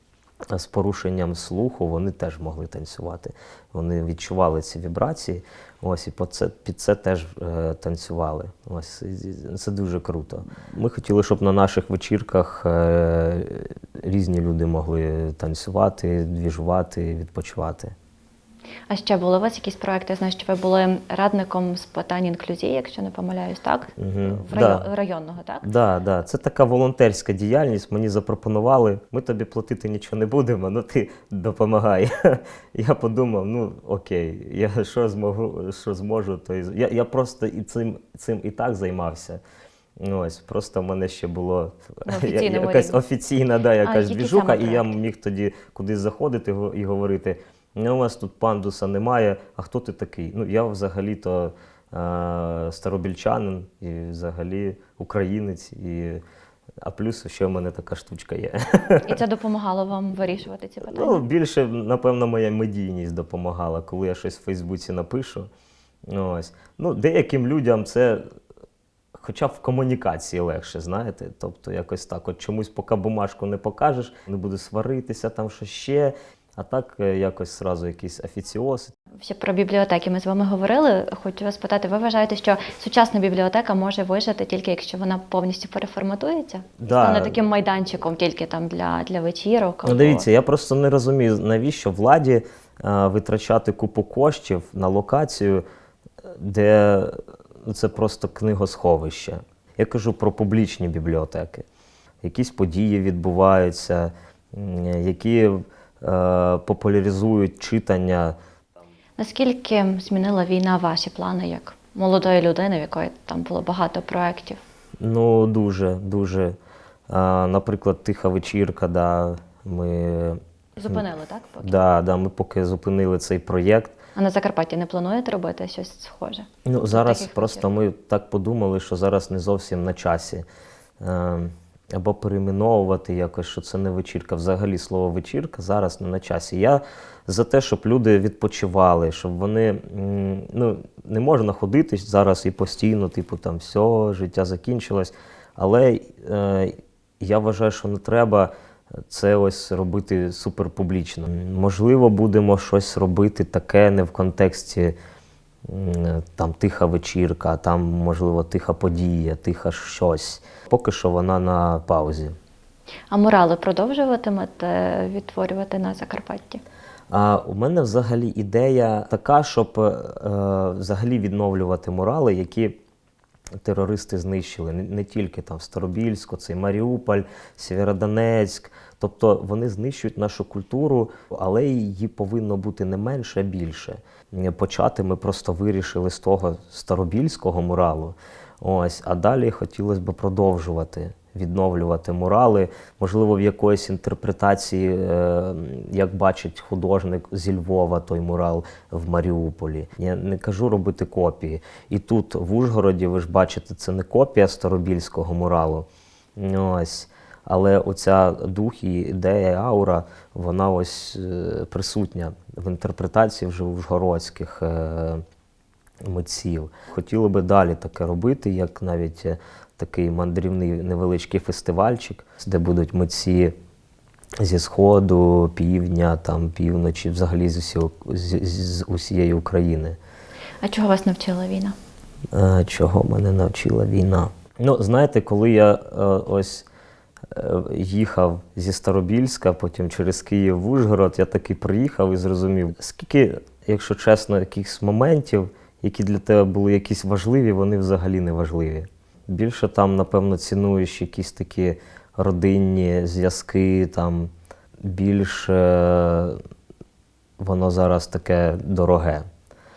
з порушенням слуху вони теж могли танцювати. Вони відчували ці вібрації. Ось і по це, під це теж е, танцювали. Ось це дуже круто. Ми хотіли, щоб на наших вечірках е, різні люди могли танцювати, двіжувати, відпочивати. А ще були у вас якісь проекти? Я знаю, що ви були радником з питань інклюзії, якщо не помиляюсь, так? Мгм. В район, Да. районного, так? Да, да. Це така волонтерська діяльність. Мені запропонували, ми тобі платити нічого не будемо, ну ти допомагай. Я подумав, ну окей, я що зможу, що зможу, то і я, я просто і цим, цим і так займався. Ну, Ось, просто в мене ще було якась офіційна да, якась двіжука, саме і я міг тоді кудись заходити і говорити: ну, у вас тут пандуса немає, а хто ти такий? Ну, я взагалі-то е, старобільчанин і взагалі українець. І... А плюс ще в мене така штучка є. І це допомагало вам вирішувати ці питання? Ну, більше, напевно, моя медійність допомагала, коли я щось в Фейсбуці напишу. Ось. Ну, деяким людям це хоча б в комунікації легше, знаєте. Тобто, якось так, от чомусь, поки бумажку не покажеш, не буде сваритися, там що ще. А так е, якось зразу якийсь офіціоз. Ще про бібліотеки ми з вами говорили. Хочу вас питати, ви вважаєте, що сучасна бібліотека може вижити тільки якщо вона повністю переформатується? І Да. стане таким майданчиком тільки там для, для вечірок? Ну, дивіться, я просто не розумію, навіщо владі е, витрачати купу коштів на локацію, де ну, це просто книгосховище. Я кажу про публічні бібліотеки. Якісь події відбуваються, які е, популяризують читання. Наскільки змінила війна ваші плани як молодої людини, в якої там було багато проєктів? Ну, дуже, дуже. Наприклад, тиха вечірка, да, ми, Зупинили, так? Поки? да, да, ми поки зупинили цей проєкт. А на Закарпатті не плануєте робити щось схоже? Ну, зараз просто ми так подумали, що зараз не зовсім на часі. Або перейменовувати якось, що це не вечірка. Взагалі слово вечірка зараз не на часі. Я за те, щоб люди відпочивали, щоб вони ну, не можна ходити зараз і постійно, типу, там все, життя закінчилось. Але е, я вважаю, що не треба це ось робити суперпублічно. Можливо, будемо щось робити таке не в контексті там тиха вечірка, там, можливо, тиха подія, тиха щось. Поки що вона на паузі. А мурали продовжуватимете відтворювати на Закарпатті? А у мене взагалі ідея така, щоб е, взагалі відновлювати мурали, які терористи знищили. Не, не тільки там Старобільську, це і Маріуполь, Сєвєродонецьк. Тобто вони знищують нашу культуру, але її повинно бути не менше, а більше. Почати ми просто вирішили з того старобільського муралу. Ось, а далі хотілося б продовжувати відновлювати мурали, можливо, в якоїсь інтерпретації, е, як бачить художник зі Львова той мурал в Маріуполі. Я не кажу робити копії. І тут в Ужгороді, ви ж бачите, це не копія старобільського муралу. Ось. Але оця дух і ідея, і аура, вона ось е, присутня в інтерпретації вже ужгородських е, митців. Хотіли би далі таке робити, як навіть е, такий мандрівний невеличкий фестивальчик, де будуть митці зі сходу, півдня, там, півночі, взагалі з, усього, з, з усієї України. А чого вас навчила війна? Чого мене навчила війна? Ну, знаєте, коли я ось їхав зі Старобільська, потім через Київ в Ужгород, я таки приїхав і зрозумів, скільки, якщо чесно, якихось моментів, які для тебе були якісь важливі, вони взагалі не важливі. Більше там, напевно, цінуєш якісь такі родинні зв'язки, там більш е, воно зараз таке дороге.